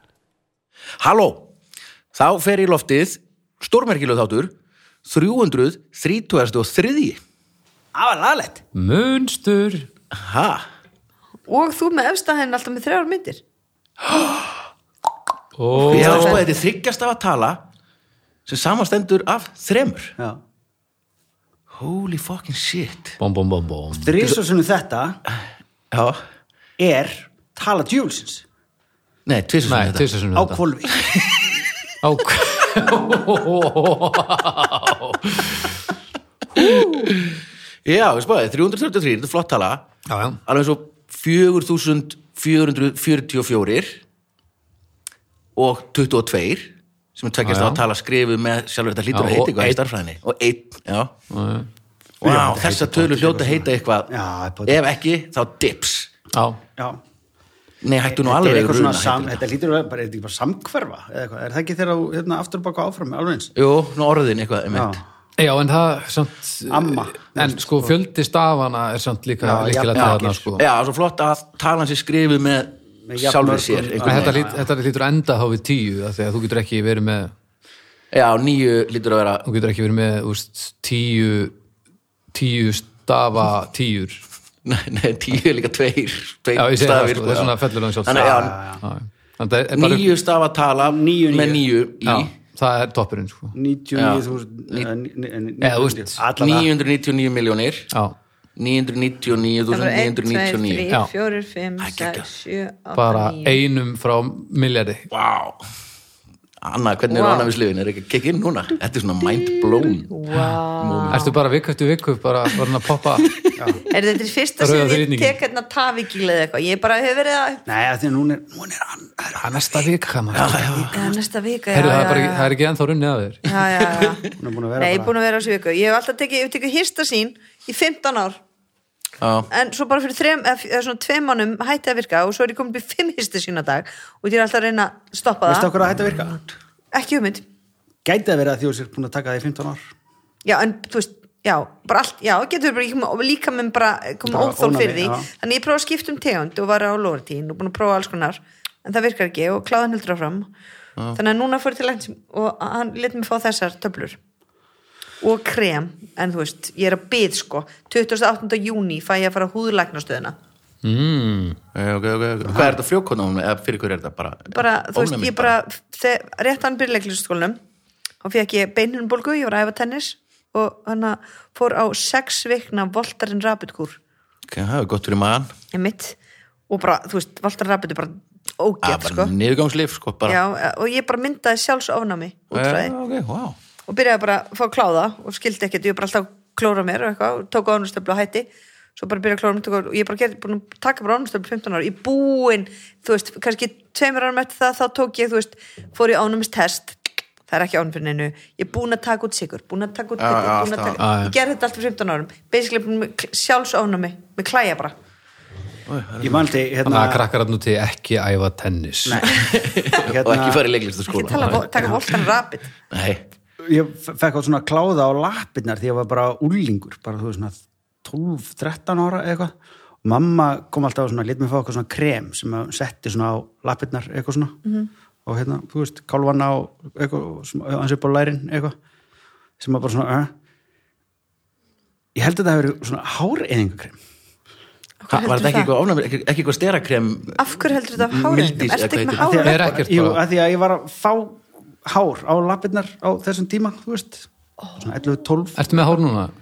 Halló! Þá fer í loftið stórmerkileg þáttur 333. Það var laglegt. Munstur Ha? Og þú með efstahæðin alltaf með þrjár myndir. og Já, þetta er þryggjast af að tala sem samanstendur af þremur. Já. Holy fucking shit. bom bom bom bom Þrísosunum þetta Já. er tala djúlsins Nei, tvisar Nei, sem þetta. til þessum á kvolfi. Á kvolf Já, við spáðið, 333, þetta er flott tala. Já, já Alveg eins og 4444 og 22 sem er tveggjast Já, á já. að tala skrifuð með sjálfur þetta hlýtur Já, að og heita eitthvað í einn. starffræðinni og einn, já. Já, já. Vá, þessa tölu hljóta heita eitthvað. Já, það er potið. Ef ekki, þá dips. Já, Já. Nei, hættu nú Þetta er alveg eitthvað svona runa, sam, hættu. þetta lítur að bara, er þetta ekki bara samkverfa eða eitthvað, er það ekki þegar þú hérna, aftur baka áfram alveg eins? Jú, nú orðin eitthvað, einmitt. Já, en það samt, eh, Amma. En sko fjöldi stafana er samt líka Já, líkilega jafn- tæðna margir. sko Já, svo flott að talan sér skrifuð með Með sjálfur jafnmörgum- sér. En einhvern þetta, veginn. lít, þetta lítur að enda þá við tíu af því að þú getur ekki verið með Já, nýju lítur að vera þú getur ekki verið með úst, tíu tíu stafa tíur Nei, nei, tíu er líka tveir, tveir Já, ég segi það stafir, sko, það er já. svona fellur hann sjálf Þannig, já, Þannig að það er Níu stafa tala Níu, níu. með níu í já, það er toppurinn sko 99.000 eða eh, ni- ni- Eða, þú veist, 99.000. Allavega. 999 miljónir Já, 999.999 Já. 1, 2, 3, 4, 5, 6, 7, 8, bara 9 einum frá miljardi Vá Anna, hvernig er Vá. annað við slifin? Er ekki að kekka inn núna? Þetta er svona mind blown Vá Ertu bara viku eftir viku bara varin að poppa Er þetta í fyrsta Rauða sem ég þrýtningin. tek hérna tafíkilega eða eitthvað Ég bara hefur verið að Nei, af því að núna er, núna er hann er Það er næsta vika maður Já, næsta vika já, Heyrðu, það, já, er bara, já. það er ekki ennþá runnið að þér Já, já, já Hún er búin að vera Nei, ég bara- er búin að vera á þessu viku Ég hef alltaf tekið, ég hef tekið hýrsta sín í 15 ár Já, en svo bara fyrir þrem, eða f- eða svona tveim mánum hætti að virka og svo er ég komin upp í fimm hýrsta sína dag og ég er alltaf að reyna að stoppa Veistu það okkur að þetta virka? Ekki hugmynd Gæti að vera að því að þú sér búin að taka það í 15 ár Já, en þú veist, já, bara allt, já, getur bara, ég kom, líka með bara, kom Bara óþól ónæmi, fyrir því, já. þannig ég prófa að skipta um tegund og var á lóratín og búin að prófa alls konar, en það virkar ekki og kláðan heldur áfram, þannig að núna fór ég til læknis og hann let mér fá þessar töflur og krem, en þú veist, ég er að byð sko, 28. júni fæ ég að fara á húðlæknastöðina, ok, ok, ok Hvað er þetta frjókonum? Eða fyrir hverju er þetta bara? bara, þú veist, Ónæmi ég bara, þegar, rétt hann byrja leiklisskólanum og fekk ég beinunbólgu, ég var að æfa tennis og hann fór á sex vikna voltarinn rapitkúr Ok, það er gott fyrir maðan einmitt og bara, þú veist, Valtar Rapid er bara ógætt, Ah, Bara sko niðurgangslif, sko bara. Já, eh, og ég bara myndaði sjálfsofnámi útræði Eh, ok, wow og byrjaði bara að fá að kláða og skildi ekkert, ég var bara alltaf að klóra mér og eitthvað, og tók ánustöflu og hætti svo bara byrjaði að klóra mér tók, á- og ég bara gerði, búin að taka bara ánustöflu 15 ára, í búin þú veist, kannski tveimur árum eftir það þá tók ég, þú veist, fór í ánumistest það er ekki ánumfinninu, ég er búin að taka út sigur, búin að taka út Já, pikur, já, búin að alltaf. taka, Já, já. ég gerði þetta allt fyrir 15 árum basically búin með kl- sjálfsofnámi, með klæja bara Ég mælti Þannig hérna, að krakkar hann úti ekki æfa tennis Og ekki hérna fara í leiklistu ekki tala, um vo- taka voltan rapid Nei, Ég fe- fekk á svona kláða á lappirnar því ég var bara úlingur bara þú veist svona 12-13 ára eða eitthvað og mamma kom alltaf og svona, lét mér fá eitthvað svona krem sem að setti svona á lappirnar eitthvað svona og hérna, þú veist, kálfana og eitthvað, sem- aðeins upp á lærin eitthvað sem að bara svona uh. ég held að það hefur verið svona háreyðingakrem Ha, var þetta ekki eitthvað ofnæmi, ekki, ekki eitthvað sterakrem Af hverju heldur þetta af háreyðingum? Mildís, eða Ertu ekki hvað með heitir Er háreyðingar? ekkert Jú, bara- að því að ég var að fá hár á lappirnar á þessum tíma, þú veist svona 11-12, Ertu með hár núna?